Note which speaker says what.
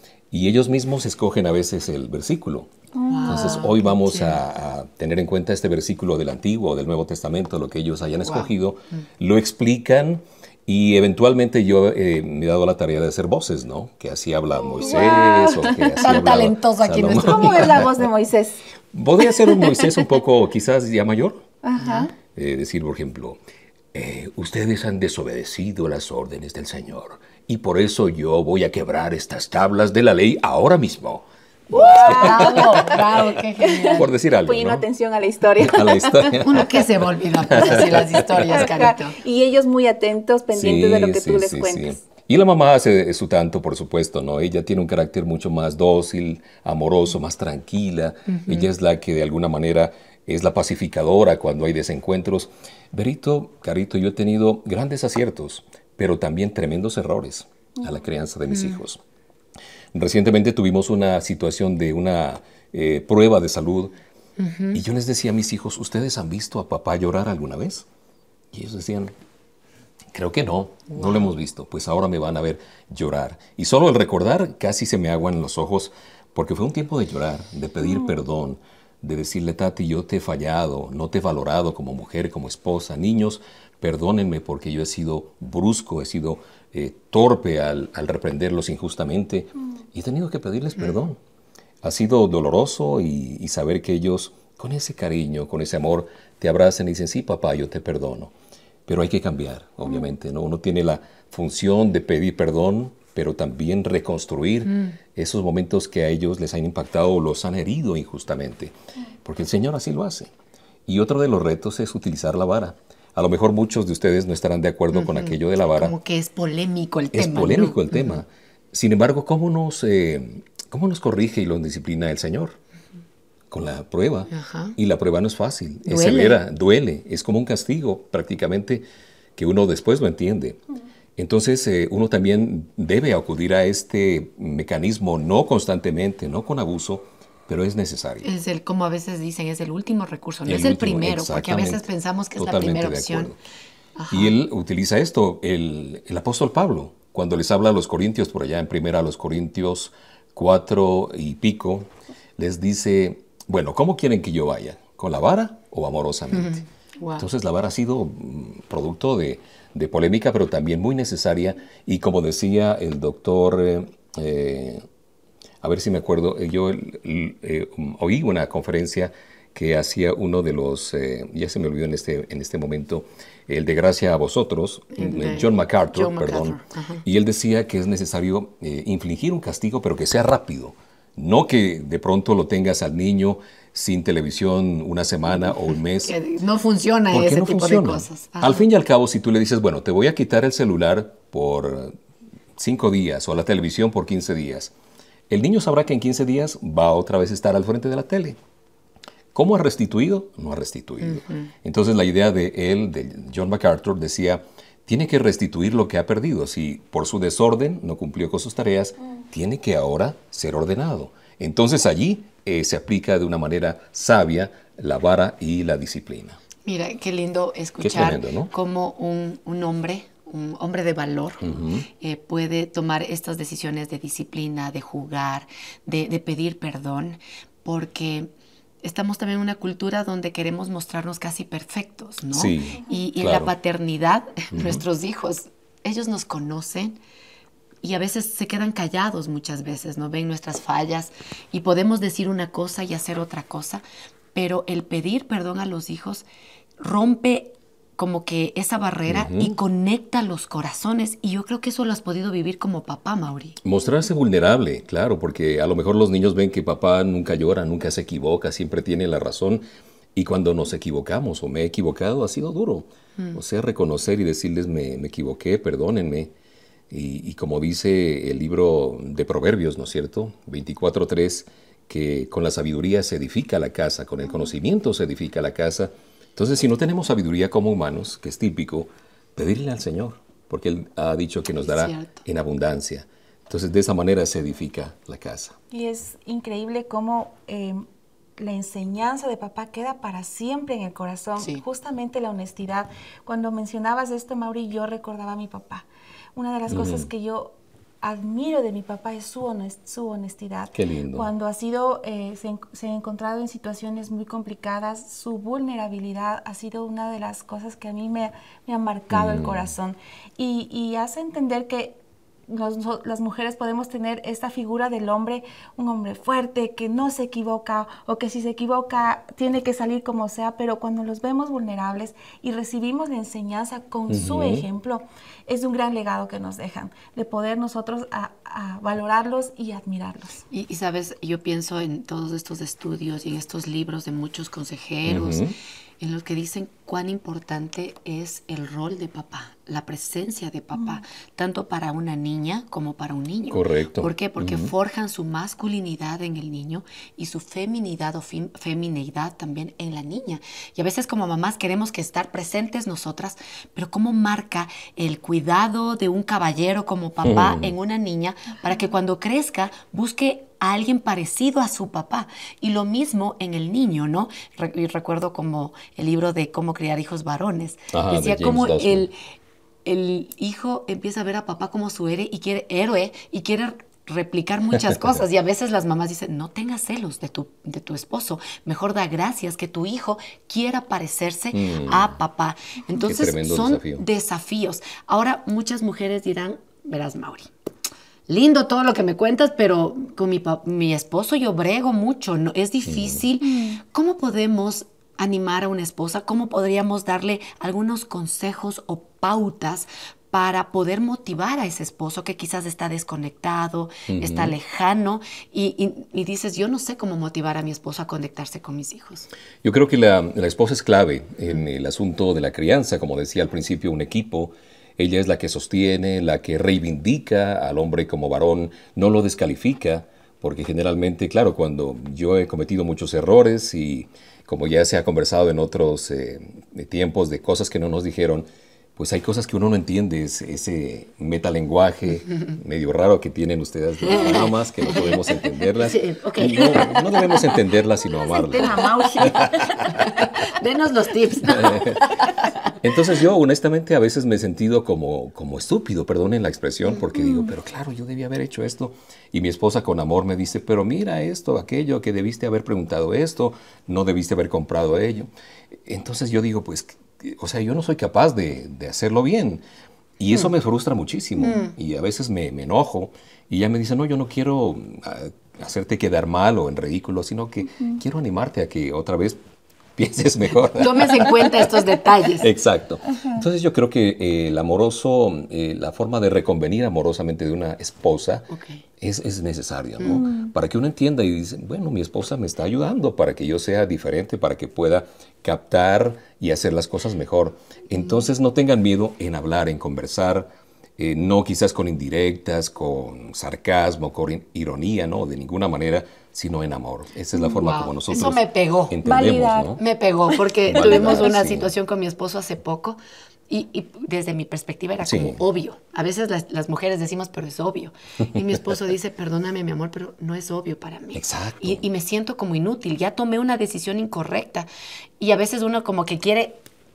Speaker 1: Y ellos mismos escogen a veces el versículo. Entonces hoy vamos a, tener en cuenta este versículo del Antiguo o del Nuevo Testamento, lo que ellos hayan escogido, mm. lo explican y eventualmente yo eh, me he dado la tarea de hacer voces, ¿no? Que así habla Moisés o que así
Speaker 2: Tan talentoso aquí nuestro.
Speaker 3: ¿Cómo es la voz de Moisés?
Speaker 1: Podría ser un Moisés un poco quizás ya mayor. Ajá. Eh, decir, por ejemplo, eh, ustedes han desobedecido las órdenes del Señor y por eso yo voy a quebrar estas tablas de la ley ahora mismo.
Speaker 2: Bravo, bravo, qué genial.
Speaker 1: Por decir algo.
Speaker 3: Poniendo atención a la historia.
Speaker 1: A la historia.
Speaker 2: Uno que se va a olvidar así las historias, Carito.
Speaker 3: Y ellos muy atentos, pendientes de lo que tú les cuentas.
Speaker 1: Y la mamá hace su tanto, por supuesto, ¿no? Ella tiene un carácter mucho más dócil, amoroso, más tranquila. Ella es la que de alguna manera es la pacificadora cuando hay desencuentros. Berito, Carito, yo he tenido grandes aciertos, pero también tremendos errores a la crianza de mis hijos. Recientemente tuvimos una situación de una eh, prueba de salud y yo les decía a mis hijos, ¿ustedes han visto a papá llorar alguna vez? Y ellos decían, creo que no, no lo hemos visto, pues ahora me van a ver llorar. Y solo el recordar casi se me aguan los ojos porque fue un tiempo de llorar, de pedir mm. perdón, de decirle, Tati, yo te he fallado, no te he valorado como mujer, como esposa. Niños, perdónenme porque yo he sido brusco, he sido eh, torpe al, reprenderlos injustamente y he tenido que pedirles perdón. Ha sido doloroso y, saber que ellos con ese cariño, con ese amor, te abrazan y dicen, sí, papá, yo te perdono. Pero hay que cambiar, obviamente, ¿no? Uno tiene la función de pedir perdón, pero también reconstruir esos momentos que a ellos les han impactado o los han herido injustamente, porque el Señor así lo hace. Y otro de los retos es utilizar la vara. A lo mejor muchos de ustedes no estarán de acuerdo con aquello de la vara.
Speaker 2: Como que es polémico el tema.
Speaker 1: Es polémico el tema. Sin embargo, ¿cómo nos, eh, ¿cómo nos corrige y nos disciplina el Señor? Con la prueba. Y la prueba no es fácil, es severa, duele, es como un castigo prácticamente que uno después lo entiende. Entonces eh, uno también debe acudir a este mecanismo, no constantemente, no con abuso, pero es necesario.
Speaker 2: Es el, como a veces dicen, es el último recurso, no es el primero, porque a veces pensamos que es la primera opción.
Speaker 1: Y él utiliza esto, el, el, apóstol Pablo, cuando les habla a los corintios, por allá en primera a los corintios cuatro y pico, les dice, bueno, ¿cómo quieren que yo vaya? ¿Con la vara o amorosamente? Entonces la vara ha sido mm, producto de, de, polémica, pero también muy necesaria, y como decía el doctor... Eh, eh a ver si me acuerdo, eh, yo eh, oí una conferencia que hacía uno de los, eh, ya se me olvidó en este, en este momento, el de Gracia a vosotros, John MacArthur, perdón, y él decía que es necesario infligir un castigo, pero que sea rápido, no que de pronto lo tengas al niño sin televisión una semana o un mes.
Speaker 2: Que no funciona ese tipo de cosas.
Speaker 1: Al fin y al cabo, si tú le dices, bueno, te voy a quitar el celular por cinco días o la televisión por 15 días, el niño sabrá que en 15 días va otra vez a estar al frente de la tele. ¿Cómo ha restituido? No ha restituido. Entonces la idea de él, de John MacArthur, decía, tiene que restituir lo que ha perdido. Si por su desorden no cumplió con sus tareas, tiene que ahora ser ordenado. Entonces allí eh, se aplica de una manera sabia la vara y la disciplina.
Speaker 2: Mira, qué lindo escuchar cómo un, un hombre un hombre de valor eh, puede tomar estas decisiones de disciplina, de jugar, de, pedir perdón, porque estamos también en una cultura donde queremos mostrarnos casi perfectos, ¿no?
Speaker 1: Sí,
Speaker 2: Y, y en la paternidad, nuestros hijos, ellos nos conocen y a veces se quedan callados muchas veces, ¿no? Ven nuestras fallas y podemos decir una cosa y hacer otra cosa, pero el pedir perdón a los hijos rompe como que esa barrera y conecta los corazones y yo creo que eso lo has podido vivir como papá, Mauri.
Speaker 1: Mostrarse vulnerable, claro, porque a lo mejor los niños ven que papá nunca llora, nunca se equivoca, siempre tiene la razón. Y cuando nos equivocamos o me he equivocado, ha sido duro. O sea, reconocer y decirles, me, me equivoqué, perdónenme. Y, y como dice el libro de Proverbios, ¿no es cierto? 24.3, que con la sabiduría se edifica la casa, con el conocimiento se edifica la casa. Entonces, si no tenemos sabiduría como humanos, que es típico, pedirle al Señor, porque Él ha dicho que nos dará
Speaker 2: cierto.
Speaker 1: en abundancia. Entonces, de esa manera se edifica la casa.
Speaker 3: Y es increíble cómo eh, la enseñanza de papá queda para siempre en el corazón.
Speaker 2: Sí.
Speaker 3: Justamente la honestidad. Cuando mencionabas esto, Mauri, yo recordaba a mi papá. Una de las cosas que yo admiro de mi papá es su, honest- su honestidad.
Speaker 1: Qué lindo.
Speaker 3: Cuando ha sido, eh, se, se ha encontrado en situaciones muy complicadas, su vulnerabilidad ha sido una de las cosas que a mí me, me ha marcado el corazón. Y, y hace entender que nos- las mujeres podemos tener esta figura del hombre, un hombre fuerte, que no se equivoca o que si se equivoca tiene que salir como sea, pero cuando los vemos vulnerables y recibimos la enseñanza con su ejemplo, es un gran legado que nos dejan, de poder nosotros a- a valorarlos y admirarlos.
Speaker 2: Y, y, sabes, yo pienso en todos estos estudios y en estos libros de muchos consejeros. En los que dicen cuán importante es el rol de papá, la presencia de papá, tanto para una niña como para un niño.
Speaker 1: Correcto.
Speaker 2: ¿Por qué? Porque forjan su masculinidad en el niño y su feminidad o fem- femineidad también en la niña. Y a veces como mamás queremos que estar presentes nosotras, pero ¿cómo marca el cuidado de un caballero como papá en una niña para que cuando crezca busque a alguien parecido a su papá. Y lo mismo en el niño, ¿no? Re- y recuerdo como el libro de cómo criar hijos varones.
Speaker 1: Ajá,
Speaker 2: Decía como el, el hijo empieza a ver a papá como su héroe y quiere, héroe y quiere replicar muchas cosas y a veces las mamás dicen no tengas celos de tu, de tu esposo mejor da gracias que tu hijo quiera parecerse a papá entonces son
Speaker 1: desafío.
Speaker 2: desafíos ahora muchas mujeres dirán verás Mauri lindo todo lo que me cuentas, pero con mi, pa- mi esposo yo brego mucho, ¿no? es difícil. ¿Cómo podemos animar a una esposa? ¿Cómo podríamos darle algunos consejos o pautas para poder motivar a ese esposo que quizás está desconectado, está lejano y, y- y dices, yo no sé cómo motivar a mi esposo a conectarse con mis hijos?
Speaker 1: Yo creo que la, la esposa es clave en el asunto de la crianza, como decía al principio, un equipo. Ella es la que sostiene, la que reivindica al hombre como varón, no lo descalifica, porque generalmente, claro, cuando yo he cometido muchos errores y como ya se ha conversado en otros eh, tiempos de cosas que no nos dijeron, pues hay cosas que uno no entiende, es- ese metalenguaje medio raro que tienen ustedes de las mamás, que no podemos entenderlas.
Speaker 2: Sí, ok.
Speaker 1: Y no, no debemos entenderlas, sino amarlas.
Speaker 2: Denos los tips.
Speaker 1: Entonces yo honestamente a veces me he sentido como, como estúpido, perdonen la expresión, porque digo, pero claro, yo debía haber hecho esto. Y mi esposa con amor me dice, pero mira esto, aquello, que debiste haber preguntado esto, no debiste haber comprado ello. Entonces yo digo, pues, o sea, yo no soy capaz de, de hacerlo bien. Y eso me frustra muchísimo. Y a veces me, me enojo. Y ella me dice, no, yo no quiero ah, hacerte quedar mal o en ridículo, sino que quiero animarte a que otra vez pienses mejor.
Speaker 2: Tomes en cuenta estos detalles.
Speaker 1: Exacto. Entonces yo creo que eh, el amoroso, eh, la forma de reconvenir amorosamente de una esposa es, es necesario, ¿no? Para que uno entienda y dice, bueno, mi esposa me está ayudando para que yo sea diferente, para que pueda captar y hacer las cosas mejor. Entonces no tengan miedo en hablar, en conversar, eh, no quizás con indirectas, con sarcasmo, con ironía, ¿no? De ninguna manera, sino en amor. Esa es la forma
Speaker 2: Wow,
Speaker 1: como nosotros
Speaker 2: eso me pegó.
Speaker 1: entendemos,
Speaker 3: Validar.
Speaker 1: ¿no?
Speaker 2: Me pegó porque
Speaker 1: Validar,
Speaker 2: tuvimos una
Speaker 1: sí.
Speaker 2: situación con mi esposo hace poco y, y desde mi perspectiva era
Speaker 1: Sí.
Speaker 2: como obvio. A veces las, las mujeres decimos, pero es obvio. Y mi esposo dice, perdóname mi amor, pero no es obvio para mí.
Speaker 1: Exacto.
Speaker 2: Y, y me siento como inútil, ya tomé una decisión incorrecta. Y a veces uno como que quiere